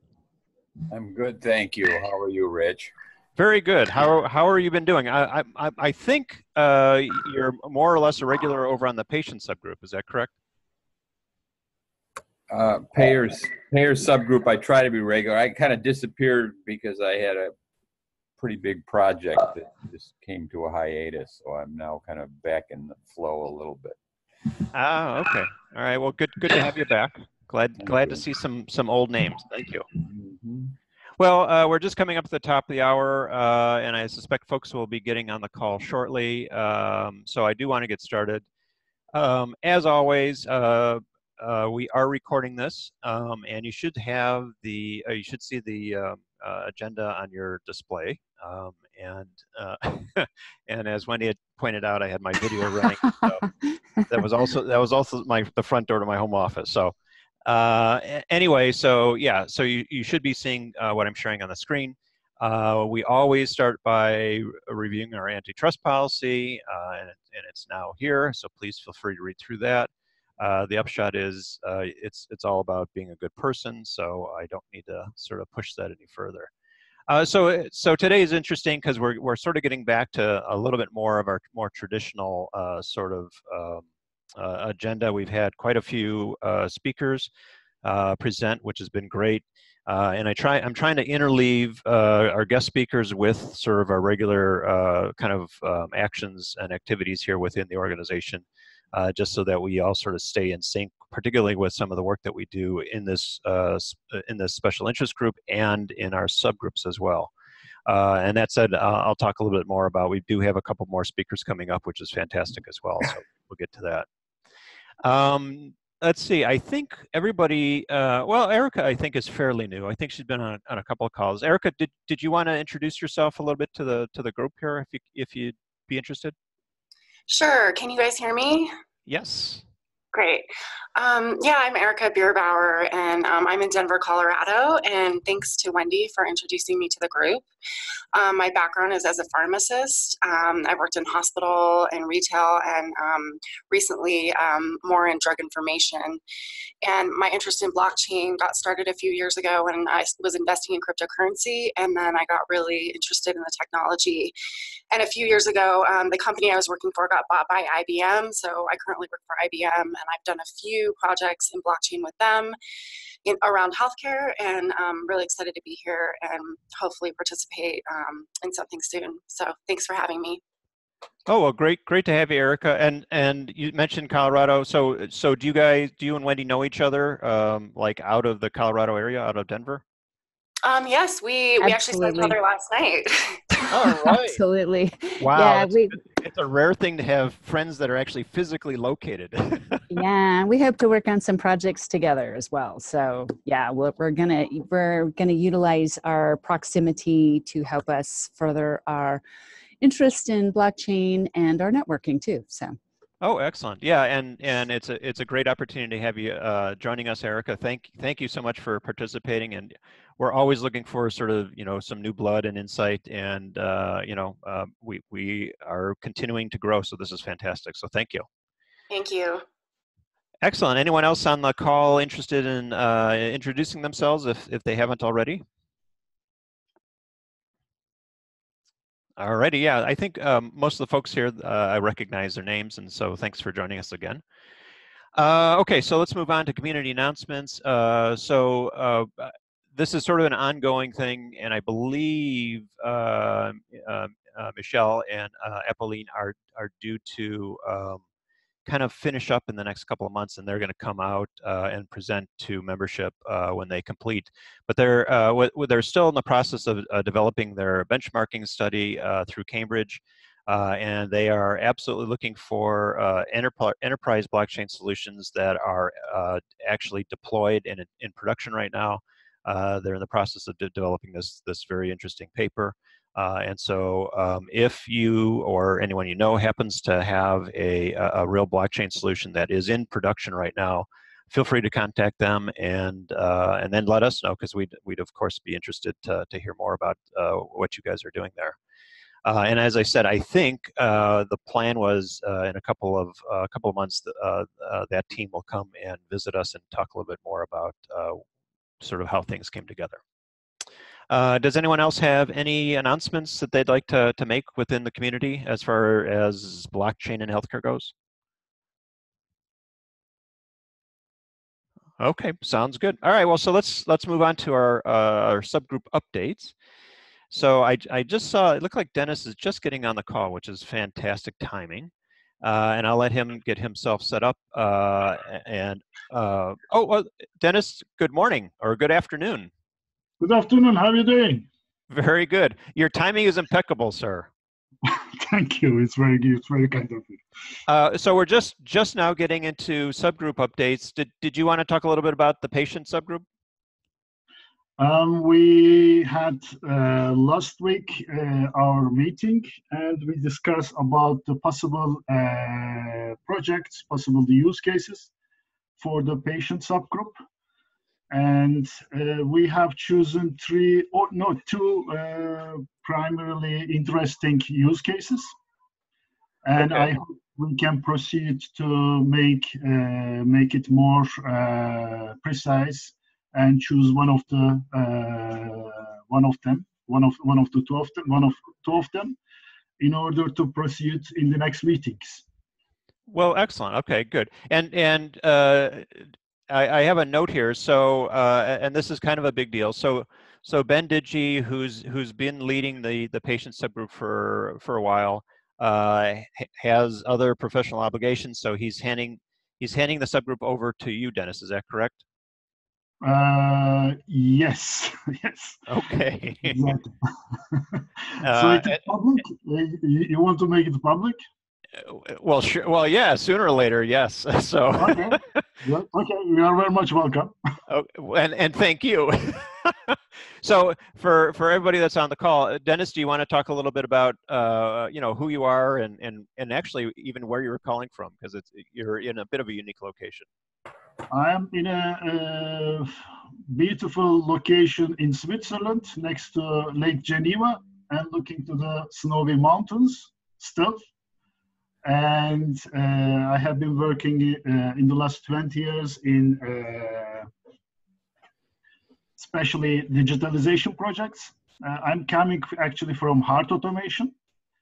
I'm good, thank you. How are you, Rich? Very good. How how are you been doing? I I I think uh, you're more or less a regular over on the patient subgroup. Is that correct? Uh, payers payers subgroup. I try to be regular. I kind of disappeared because I had a pretty big project that just came to a hiatus. So I'm now kind of back in the flow a little bit. Ah, okay. All right. Well, good good to have you back. Glad Thank glad you. to see some some old names. Thank you. Mhm. Well, uh, we're just coming up to the top of the hour, uh, and I suspect folks will be getting on the call shortly. Um, so I do want to get started. Um, as always, uh, uh, we are recording this, um, and you should have the uh, you should see the um, uh, agenda on your display. Um, and uh, and as Wendy had pointed out, I had my video running. So that was also that was also my the front door to my home office. So uh, anyway, so yeah, so you, you should be seeing uh, what I'm sharing on the screen. Uh, we always start by reviewing our antitrust policy, uh, and, and it's now here. So please feel free to read through that. Uh, the upshot is it's it's all about being a good person. So I don't need to sort of push that any further. So, so today is interesting because we're, we're sort of getting back to a little bit more of our more traditional sort of um, agenda. We've had quite a few uh, speakers uh, present, which has been great. Uh, and I try, I'm trying to interleave uh, our guest speakers with sort of our regular uh, kind of um, actions and activities here within the organization, uh, just so that we all sort of stay in sync, particularly with some of the work that we do in this uh, uh, in this special interest group and in our subgroups as well. Uh, and that said, uh, I'll talk a little bit more about. We do have a couple more speakers coming up, which is fantastic as well. So we'll get to that. Um, let's see. I think everybody. Uh, well, Erica, I think is fairly new. I think she's been on, on a couple of calls. Erica, did did you want to introduce yourself a little bit to the to the group here, if you if you'd be interested? Sure. Can you guys hear me? Yes. Great. Um, yeah, I'm Erica Bierbauer, and um, I'm in Denver, Colorado. And thanks to Wendy for introducing me to the group. Um, my background is as a pharmacist. Um, I worked in hospital and retail, and um, recently um, more in drug information. And my interest in blockchain got started a few years ago when I was investing in cryptocurrency, and then I got really interested in the technology. And a few years ago, um, the company I was working for got bought by IBM. So I currently work for IBM, and I've done a few projects in blockchain with them in, around healthcare. And I'm really excited to be here and hopefully participate um, in something soon. So thanks for having me. Oh well, great, great to have you, Erica. And and you mentioned Colorado. So so do you guys, do you and Wendy know each other, um, like out of the Colorado area, out of Denver? Um, yes, we, we actually saw each other last night. All right. Absolutely. Wow, Yeah, it's, we it's a rare thing to have friends that are actually physically located. yeah, we hope to work on some projects together as well. So yeah, we're, we're gonna we're gonna utilize our proximity to help us further our interest in blockchain and our networking too. So oh, excellent. Yeah, and and it's a it's a great opportunity to have you uh, joining us, Erica. Thank thank you so much for participating, and we're always looking for sort of you know some new blood and insight, and uh, you know uh, we we are continuing to grow, so this is fantastic. So thank you. Thank you. Excellent. Anyone else on the call interested in uh, introducing themselves if, if they haven't already? Alrighty, yeah, I think um, most of the folks here, uh, I recognize their names, and so thanks for joining us again. Uh, okay, so let's move on to community announcements. Uh, so uh, this is sort of an ongoing thing, and I believe uh, uh, Michelle and uh, are, are due to um, kind of finish up in the next couple of months, and they're going to come out uh, and present to membership uh, when they complete. But they're uh, w- they're still in the process of developing their benchmarking study through Cambridge, uh, and they are absolutely looking for uh, enterpri- enterprise blockchain solutions that are uh, actually deployed in in production right now. Uh, they're in the process of de- developing this this very interesting paper. Uh, and so, um, if you or anyone you know happens to have a, a real blockchain solution that is in production right now, feel free to contact them and uh, and then let us know because we'd we'd of course be interested to to hear more about uh, what you guys are doing there. Uh, and as I said, I think uh, the plan was uh, in a couple of a couple of months that team will come and visit us and talk a little bit more about sort of how things came together. Uh, does anyone else have any announcements that they'd like to, to make within the community as far as blockchain and healthcare goes? Okay, sounds good. All right, well, so let's let's move on to our, uh, our subgroup updates. So I, I just saw, it looked like Dennis is just getting on the call, which is fantastic timing. Uh, and I'll let him get himself set up. Uh, and, uh, oh, well, Dennis, good morning or good afternoon. Good afternoon, how are you doing? Very good. Your timing is impeccable, sir. Thank you. It's very good. It's very kind of you. Uh, so we're just just now getting into subgroup updates. Did did you want to talk a little bit about the patient subgroup? Um, we had uh, last week uh, our meeting and we discussed about the possible uh, projects, possible the use cases for the patient subgroup. And uh, we have chosen three, or no, two uh, primarily interesting use cases. And okay. I hope we can proceed to make uh, make it more precise and choose one of the uh, one of them, one of one of the two of them, one of two of them, in order to proceed in the next meetings. Well, excellent. Okay, good. And and uh, I, I, have a note here. So uh, and this is kind of a big deal. So so Ben Digi, who's who's been leading the the patient subgroup for for a while, uh, has other professional obligations. So he's handing he's handing the subgroup over to you, Dennis. Is that correct? Uh, yes, yes. Okay. Exactly. so it's uh, public. You, you want to make it public? Uh, well, sure. Well, yeah. Sooner or later, yes. So. okay. okay. You are very much welcome. Oh, and and thank you. so for for everybody that's on the call, uh, Dennis, do you want to talk a little bit about uh, you know who you are and and and actually even where you're calling from because it's you're in a bit of a unique location. I am in a, beautiful location in Switzerland next to Lake Geneva and looking to the snowy mountains still. And uh, I have been working uh, in the last 20 years in uh, especially digitalization projects. Uh, I'm coming actually from heart automation